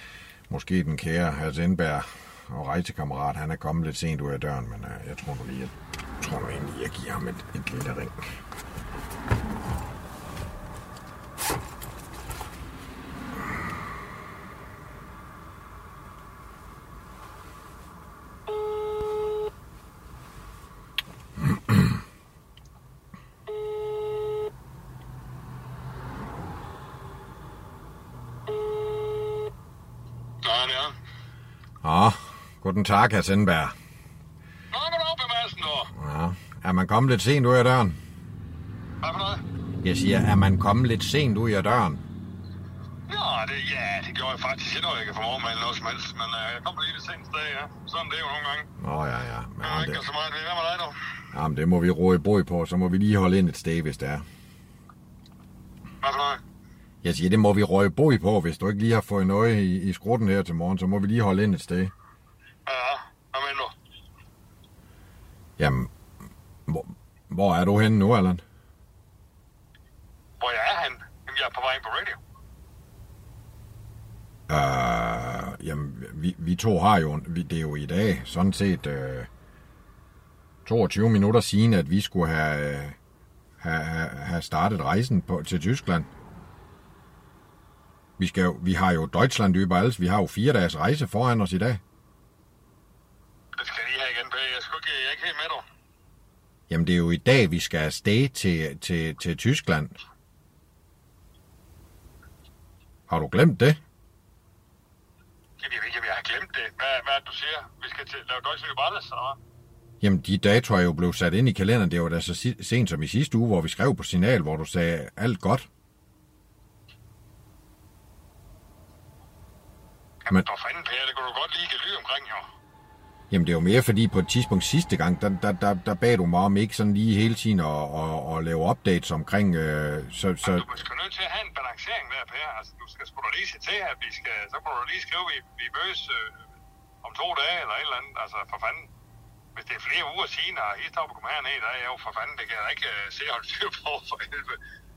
måske den kære Hans Indberg og rejsekammerat, han er kommet lidt sent ud af døren, men øh, jeg tror nu lige, jeg, tror nu egentlig, jeg giver ham et, et lille ring. Guten Tag, Herr Sindberg. Kommer du op i massen, du? Ja. Er man kommet lidt sent ud af døren? Hvad for noget? Jeg siger, er man kommet lidt sent ud af døren? Ja, det, ja, det gjorde jeg faktisk. Jeg nåede ikke for morgenmad eller noget som helst, men øh, jeg kom lige det seneste dag, ja. Sådan det er jo nogle gange. Nå ja, ja. Men, jeg har ikke det... så meget ved. Hvad med dig, du? Jamen, det må vi råde boj på. Så må vi lige holde ind et sted, hvis det er. Hvad for noget? Jeg siger, det må vi røge boj på. Hvis du ikke lige har fået noget i, i skrutten her til morgen, så må vi lige holde ind et sted. Jamen, hvor, hvor er du henne nu, Allan? Hvor jeg er henne? Jamen, jeg er på vej ind på radio. Øh, jamen, vi, vi to har jo, vi, det er jo i dag, sådan set øh, 22 minutter siden, at vi skulle have øh, have, have, have startet rejsen på, til Tyskland. Vi, skal jo, vi har jo Deutschland über alles. Vi har jo fire dages rejse foran os i dag. Det skal lige have igen, Per. Jeg er sgu ikke, jeg er ikke helt med dig. Jamen, det er jo i dag, vi skal afsted til, til, til Tyskland. Har du glemt det? Jamen, jeg ved ikke, om jeg har glemt det. Hvad, hvad er det, du siger? Vi skal til, lave Deutsche Balles, eller hvad? Jamen, de datoer er jo blevet sat ind i kalenderen. Det var da så si- sent som i sidste uge, hvor vi skrev på signal, hvor du sagde alt godt. Jamen, Men- for fanden, Per, det kunne du godt lige give lyd omkring, jo. Jamen, det er jo mere fordi på et tidspunkt sidste gang, der, der, der, der bad du mig om ikke sådan lige hele tiden at, at, at lave updates omkring... Øh, så, så, Du er sgu nødt til at have en balancering der, Per. Altså, du skal sgu da lige se til, at vi skal... Så må du lige skrive, at vi, vi mødes øh, om to dage eller et eller andet. Altså, for fanden. Hvis det er flere uger siden, og helt op kommer herned, der er jeg jo for fanden, det kan jeg da ikke øh, se at holde styr på for helvede.